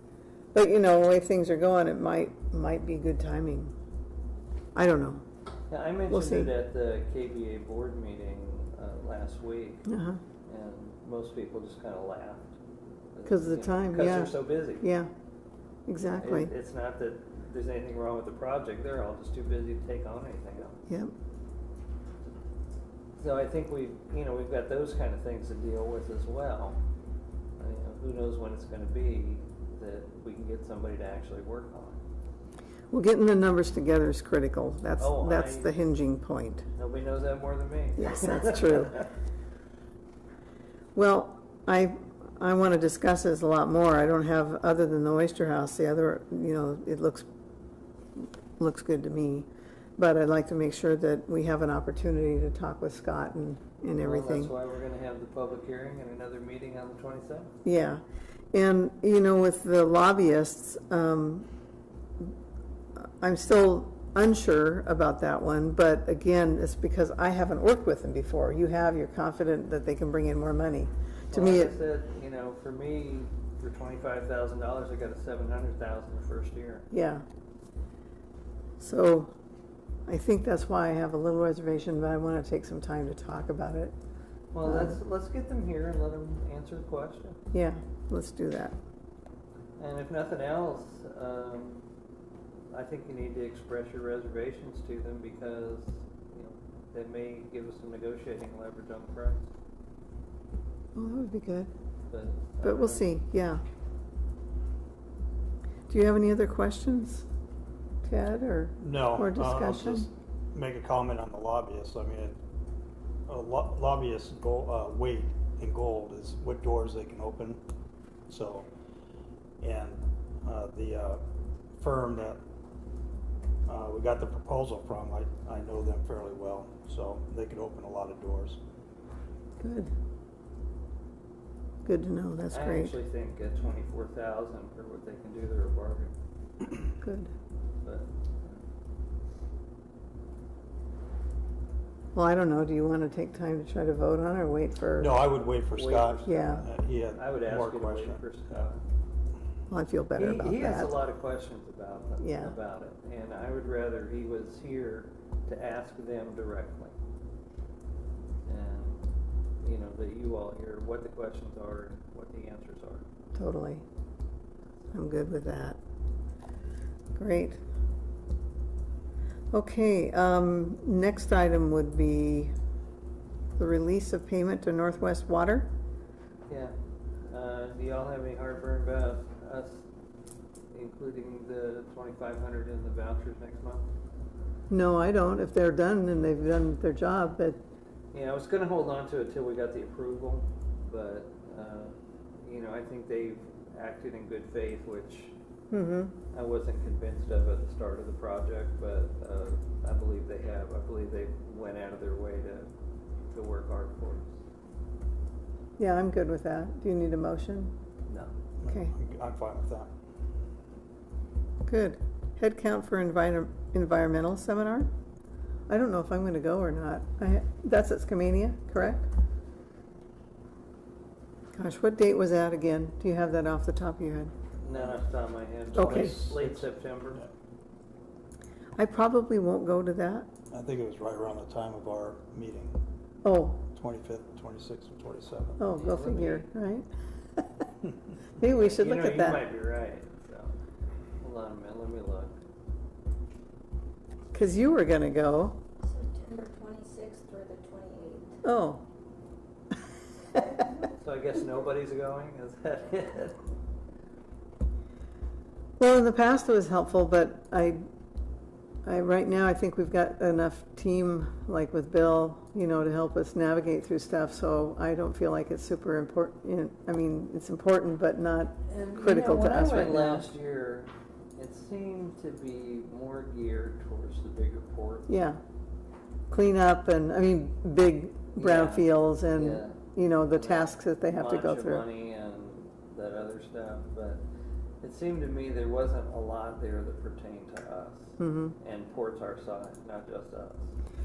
But you know, the way things are going, it might, might be good timing. I don't know. Yeah, I see. mentioned it at the KBA board meeting uh, last week, Uh-huh. and most people just kind of laughed. 'Cause of the time, Because yeah. they're so busy. Yeah, It- exactly. It's not that there's anything wrong with the project, they're all just too busy to take on anything else. Yep. So I think we've, you know, we've got those kind of things to deal with as well. I mean, who knows when it's gonna be that we can get somebody to actually work on. Well, getting the numbers together is critical. That's, Oh, that's I- the hinging point. Nobody knows that more than me. Yes, that's true. Well, I, I want to discuss this a lot more. I don't have, other than the Oyster House, the other, you know, it looks, looks good to me. But I'd like to make sure that we have an opportunity to talk with Scott and, and Well, everything. Oh, that's why we're gonna have the public hearing and another meeting on the twenty-seventh. Yeah, and, you know, with the lobbyists, um, I'm still unsure about that one, but again, it's because I haven't worked with them before. You have, you're confident that they can bring in more money. To Well, me, like I it- said, you know, for me, for twenty-five thousand dollars, I got a seven hundred thousand the first year. yeah. So, I think that's why I have a little reservation, but I want to take some time to talk about it. Well, Uh, let's, let's get them here and let them answer the question. Yeah, let's do that. And if nothing else, um, I think you need to express your reservations to them because, you know, they may give us some negotiating leverage on the price, Well, Oh, that would be good, but. um, I but don't know. we'll see, yeah. Do you have any other questions, Ted, or? No. Or uh, I'll discussion? just Make a comment on the lobbyists. I mean, a lo- lobbyist's goal, uh, weight in gold is what doors they can open. So, and, uh, the, uh, firm that, uh, we got the proposal from, I, I know them fairly well, so they could open a lot of doors. Good. Good to know, that's I great, actually think at twenty-four thousand for what they can do, they're a bargain, good. but Well, I don't know, do you want to take time to try to vote on it or wait for? No, I would wait for Wait Scott. for Yeah. Uh, He had I would ask more you to wait questions. for Scott. Well, I feel better He- about He has a that. lot of questions about, Yeah. about it, and I would rather he was here to ask them directly. And, you know, that you all hear what the questions are and what the answers are. Totally. I'm good with that. Great. Okay, um, next item would be the release of payment to Northwest Water. Yeah, uh, do y'all have any heartburn about us including the twenty-five hundred in the vouchers next month? No, I don't, if they're done and they've done their job, but, Yeah, I was gonna hold on to it till we got the approval, but, uh, you know, I think they've acted in good faith, which hmm I wasn't convinced of at the start of the project, but uh, I believe they have. I believe they went out of their way to, to work hard for us. yeah, I'm good with that. Do you need a motion? No. Okay. I'm- I'm fine with that. Good. Headcount for envir- environmental seminar? I don't know if I'm going to go or not. I, that's at Skamania, correct? Gosh, what date was that again? Do you have that off the top of your head? Not off the top of my head. but Okay. it's Late September. I probably won't go to that. I think it was right around the time of our meeting, Oh, twenty-fifth, twenty-sixth, and twenty-seventh. oh, go Yeah, let me- figure, right? Maybe we should You look know, at that. You might be right, so. Hold on a minute, let me look. Because you were going to go. September twenty-sixth through the twenty-eighth. Oh. So I guess nobody's going, is that it? Well, in the past it was helpful, but I, I, right now, I think we've got enough team, like with Bill, you know, to help us navigate through stuff, so I don't feel like it's super important, I mean, it's important, but not, And, you Critical know, to when I us went right now. Last year, it seemed to be more geared towards the bigger port. yeah. Clean up and, I mean, big brownfields Yeah. and, you know, the And that tasks that they have to bunch go of through. money and that other stuff, but it seemed to me there wasn't a lot there that pertained to us hmm and ports our size, not just us.